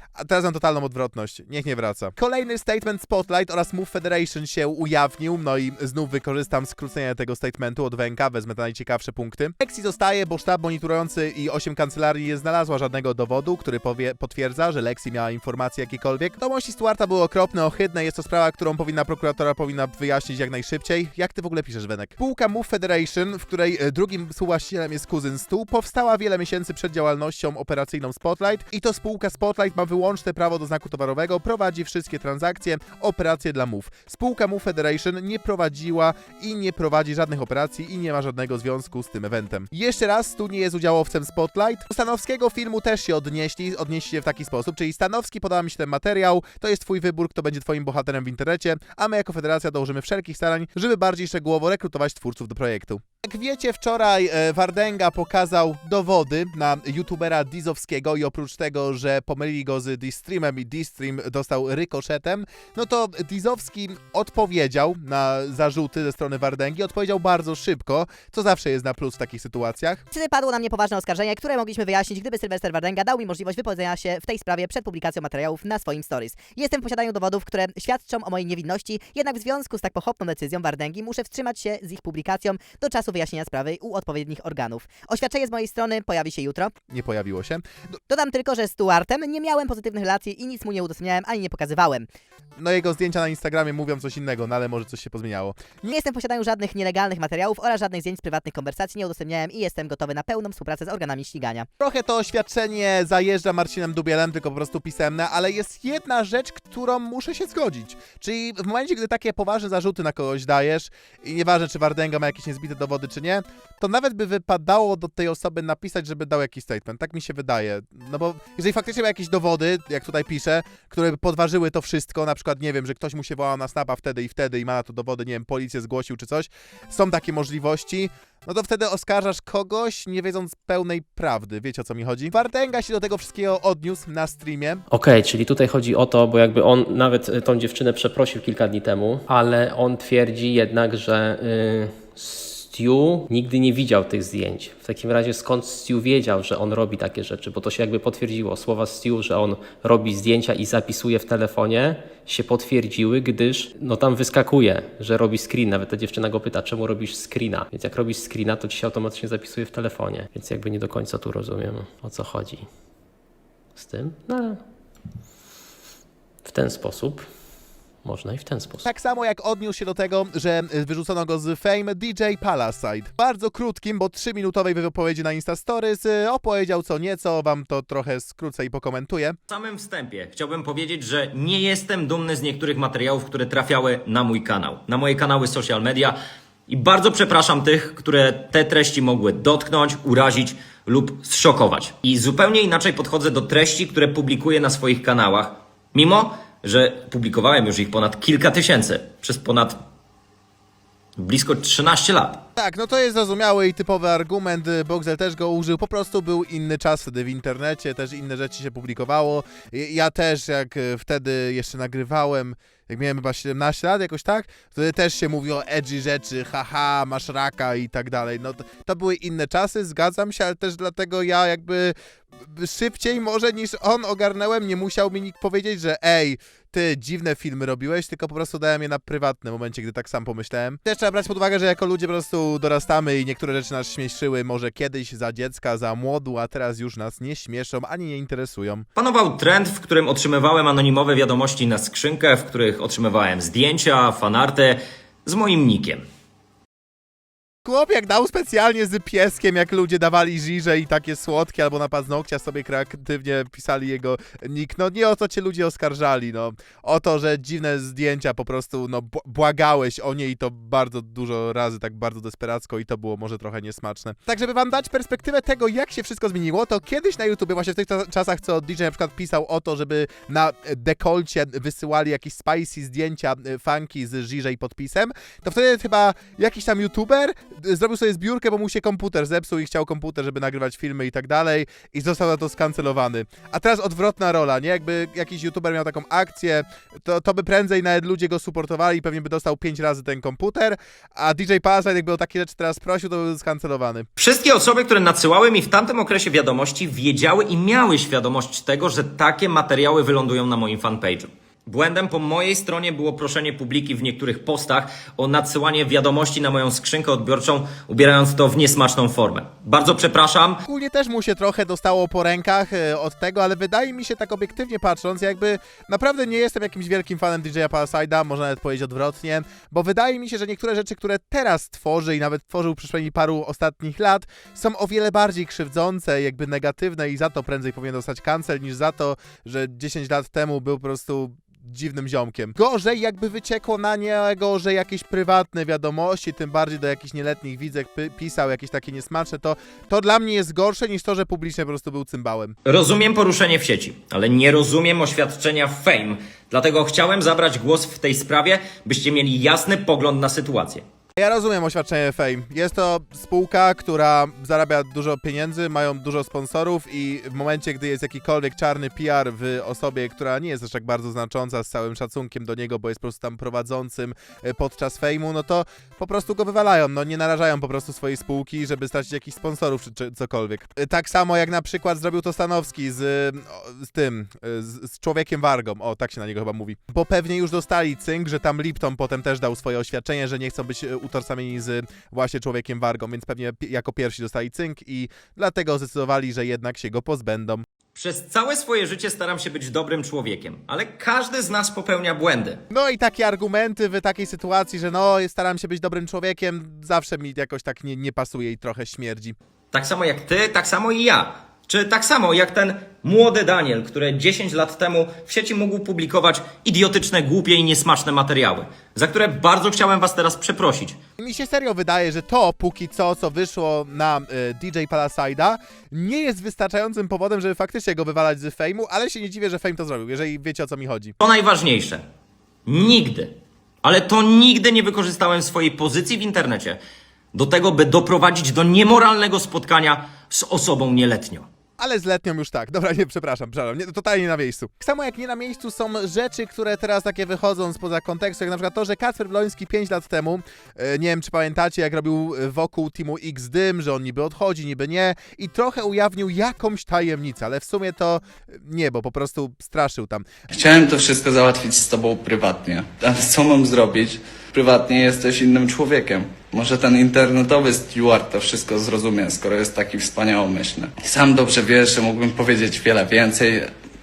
A teraz mam totalną odwrotność. Niech nie wraca. Kolejny statement Spotlight oraz Move Federation się ujawnił, no i znów wykorzystam skrócenie tego statementu od węka, wezmę te najciekawsze punkty. Lexi zostaje, bo sztab monitorujący i 8 kancelarii nie znalazła żadnego dowodu, który powie, potwierdza, że Lexi miała informacje jakiekolwiek. Tomości Stuarta były okropne, ohydne, jest to sprawa, którą powinna prokuratora powinna wyjaśnić jak najszybciej. Jak ty w ogóle piszesz, Wenek? Spółka Move Federation, w której e, drugim współwłaścicielem jest kuzyn Stu, powstała wiele miesięcy przed działalnością operacyjną Spotlight i to spółka Spotlight ma wyłączne prawo do znaku towarowego, prowadzi wszystkie transakcje, operacje dla Move. Spółka Move Federation nie prowadziła i nie prowadzi żadnych operacji i nie ma żadnego związku z tym eventem. Jeszcze raz, Stu nie jest udziałowcem Spotlight. Do Stanowskiego filmu też się odnieśli, odnieśli się w taki sposób, czyli Stanowski podała mi się ten materiał, to jest twój wybór, kto będzie twoim bohaterem w internecie, a my jako federacja dołożymy wszelkich starań, żeby bardziej szczegółowo rekrutować twórców do projektu. Jak wiecie, wczoraj e, Wardęga pokazał dowody na youtubera Dizowskiego i oprócz tego, że pomylili go z Distreamem i Distream dostał rykoszetem, no to Dizowski odpowiedział na zarzuty ze strony Wardęgi, odpowiedział bardzo szybko, co zawsze jest na plus w takich sytuacjach. Wtedy padło na mnie poważne oskarżenie, które mogliśmy wyjaśnić, gdyby Sylwester Wardenga dał mi możliwość wypowiedzenia się w tej sprawie przed publikacją materiałów na swoim stories. Jestem w posiadaniu dowodów, które świadczą o mojej niewinności, jednak w związku z tak pochopną decyzją Wardęgi muszę wstrzymać się z ich publikacją do czasu wyjaśnienia sprawy u odpowiednich organów. Oświadczenie z mojej strony pojawi się jutro. Nie pojawiło się. Dodam tylko, że z Stuartem nie miałem pozytywnych relacji i nic mu nie udostępniałem ani nie pokazywałem. No jego zdjęcia na Instagramie mówią coś innego, no ale może coś się pozmieniało. Nie jestem w posiadaniu żadnych nielegalnych materiałów oraz żadnych zdjęć z prywatnych konwersacji nie udostępniałem i jestem gotowy na pełną współpracę z organami ścigania. Trochę to oświadczenie zajeżdża Marcinem Dubielem, tylko po prostu pisemne, ale jest jedna rzecz, którą muszę się zgodzić. Czyli w momencie, gdy takie poważne zarzuty na kogoś dajesz i nieważne, czy Wardęga ma jakieś niezbite dowody, czy nie, to nawet by wypadało do tej osoby napisać, żeby dał jakiś statement. Tak mi się wydaje. No bo jeżeli faktycznie ma jakieś dowody, jak tutaj piszę, które by podważyły to wszystko, na przykład, nie wiem, że ktoś mu się wołał na snapa wtedy i wtedy i ma na to dowody, nie wiem, policję zgłosił czy coś, są takie możliwości, no to wtedy oskarżasz kogoś, nie wiedząc pełnej prawdy. Wiecie o co mi chodzi? Wardenga się do tego wszystkiego odniósł na streamie. Okej, czyli tutaj chodzi o to, bo jakby on nawet y, tą dziewczynę przeprosił kilka dni temu, ale on twierdzi jednak, że y, Stu nigdy nie widział tych zdjęć. W takim razie skąd Stu wiedział, że on robi takie rzeczy? Bo to się jakby potwierdziło. Słowa Stu, że on robi zdjęcia i zapisuje w telefonie, się potwierdziły, gdyż no tam wyskakuje, że robi screen. Nawet ta dziewczyna go pyta, czemu robisz screena? Więc jak robisz screena, to ci się automatycznie zapisuje w telefonie. Więc jakby nie do końca tu rozumiem, o co chodzi z tym. No, w ten sposób. Można i w ten sposób. Tak samo jak odniósł się do tego, że y, wyrzucono go z Fame DJ Palaside. W bardzo krótkim, bo 3-minutowej wypowiedzi na Insta Stories y, opowiedział co nieco, wam to trochę skrócę i pokomentuję. W samym wstępie chciałbym powiedzieć, że nie jestem dumny z niektórych materiałów, które trafiały na mój kanał, na moje kanały social media i bardzo przepraszam tych, które te treści mogły dotknąć, urazić lub zszokować. I zupełnie inaczej podchodzę do treści, które publikuję na swoich kanałach, mimo że publikowałem już ich ponad kilka tysięcy przez ponad blisko 13 lat. Tak, no to jest zrozumiały i typowy argument, Boxel też go użył, po prostu był inny czas wtedy w internecie, też inne rzeczy się publikowało. Ja też jak wtedy jeszcze nagrywałem, jak miałem chyba 17 lat jakoś tak, wtedy też się mówiło o edgy rzeczy, haha, masz raka i tak dalej. No to, to były inne czasy, zgadzam się, ale też dlatego ja jakby szybciej może niż on ogarnąłem, nie musiał mi nikt powiedzieć, że ej, ty dziwne filmy robiłeś, tylko po prostu dałem je na prywatne momencie, gdy tak sam pomyślałem. Też trzeba brać pod uwagę, że jako ludzie po prostu dorastamy i niektóre rzeczy nas śmieszyły może kiedyś za dziecka, za młodu, a teraz już nas nie śmieszą ani nie interesują. Panował trend, w którym otrzymywałem anonimowe wiadomości na skrzynkę, w których otrzymywałem zdjęcia, fanarty z moim nikiem. Chłop jak dał specjalnie z pieskiem, jak ludzie dawali żirze i takie słodkie, albo na paznokcia sobie kreatywnie pisali jego nick. No nie o to cię ludzie oskarżali, no. O to, że dziwne zdjęcia po prostu, no bł- błagałeś o nie i to bardzo dużo razy, tak bardzo desperacko i to było może trochę niesmaczne. Tak, żeby wam dać perspektywę tego, jak się wszystko zmieniło, to kiedyś na YouTube, właśnie w tych cza- czasach, co DJ na przykład pisał o to, żeby na e, dekolcie wysyłali jakieś spicy zdjęcia e, funky z żirze i podpisem, to wtedy chyba jakiś tam YouTuber zrobił sobie zbiórkę, bo mu się komputer zepsuł i chciał komputer, żeby nagrywać filmy i tak dalej i został na to skancelowany. A teraz odwrotna rola, nie? Jakby jakiś YouTuber miał taką akcję, to, to by prędzej nawet ludzie go supportowali pewnie by dostał 5 razy ten komputer, a DJ Parasite jakby o takie rzeczy teraz prosił, to by skancelowany. Wszystkie osoby, które nadsyłały mi w tamtym okresie wiadomości, wiedziały i miały świadomość tego, że takie materiały wylądują na moim fanpage'u. Błędem po mojej stronie było proszenie publiki w niektórych postach o nadsyłanie wiadomości na moją skrzynkę odbiorczą, ubierając to w niesmaczną formę. Bardzo przepraszam, Ogólnie też mu się trochę dostało po rękach e, od tego, ale wydaje mi się tak obiektywnie patrząc, jakby naprawdę nie jestem jakimś wielkim fanem DJ-a Paraside'a, można nawet powiedzieć odwrotnie, bo wydaje mi się, że niektóre rzeczy, które teraz tworzy i nawet tworzył przestrzeni paru ostatnich lat, są o wiele bardziej krzywdzące, jakby negatywne i za to prędzej powinien dostać cancel, niż za to, że 10 lat temu był po prostu dziwnym ziomkiem. Gorzej jakby wyciekło na niego, że jakieś prywatne wiadomości, tym bardziej do jakichś nieletnich widzek pisał jakieś takie niesmaczne, to, to dla mnie jest gorsze niż to, że publicznie po prostu był cymbałem. Rozumiem poruszenie w sieci, ale nie rozumiem oświadczenia Fame. Dlatego chciałem zabrać głos w tej sprawie, byście mieli jasny pogląd na sytuację. Ja rozumiem oświadczenie Fame. Jest to spółka, która zarabia dużo pieniędzy, mają dużo sponsorów i w momencie, gdy jest jakikolwiek czarny PR w osobie, która nie jest aż tak bardzo znacząca, z całym szacunkiem do niego, bo jest po prostu tam prowadzącym e, podczas Fame'u, no to po prostu go wywalają. No nie narażają po prostu swojej spółki, żeby stracić jakichś sponsorów czy, czy cokolwiek. E, Tak samo jak na przykład zrobił to Stanowski z, z tym, e, z, z człowiekiem Wargą. O, tak się na niego chyba mówi. Bo pewnie już dostali cynk, że tam Lipton potem też dał swoje oświadczenie, że nie chcą być utożsamieni z właśnie człowiekiem Wargą, więc pewnie jako pierwsi dostali cynk i dlatego zdecydowali, że jednak się go pozbędą. Przez całe swoje życie staram się być dobrym człowiekiem, ale każdy z nas popełnia błędy. No i takie argumenty w takiej sytuacji, że no, staram się być dobrym człowiekiem, zawsze mi jakoś tak nie, nie pasuje i trochę śmierdzi. Tak samo jak ty, tak samo i ja. Czy tak samo jak ten młody Daniel, który 10 lat temu w sieci mógł publikować idiotyczne, głupie i niesmaczne materiały, za które bardzo chciałem Was teraz przeprosić. Mi się serio wydaje, że to póki co, co wyszło na y, DJ Palaside'a, nie jest wystarczającym powodem, żeby faktycznie go wywalać z fejmu, ale się nie dziwię, że fame to zrobił, jeżeli wiecie o co mi chodzi. To najważniejsze. Nigdy, ale to nigdy nie wykorzystałem swojej pozycji w internecie do tego, by doprowadzić do niemoralnego spotkania z osobą nieletnią. Ale z letnią już tak. Dobra, nie, przepraszam, przepraszam, nie, totalnie nie na miejscu. Tak samo jak nie na miejscu są rzeczy, które teraz takie wychodzą spoza kontekstu, jak na przykład to, że Kacper Bloński 5 lat temu, e, nie wiem czy pamiętacie, jak robił e, wokół Teamu X dym, że on niby odchodzi, niby nie i trochę ujawnił jakąś tajemnicę, ale w sumie to e, nie, bo po prostu straszył tam. Chciałem to wszystko załatwić z tobą prywatnie. Co mam zrobić? Prywatnie jesteś innym człowiekiem. Może ten internetowy steward to wszystko zrozumie, skoro jest taki wspaniałomyślny. Sam dobrze wiesz, że mógłbym powiedzieć wiele więcej,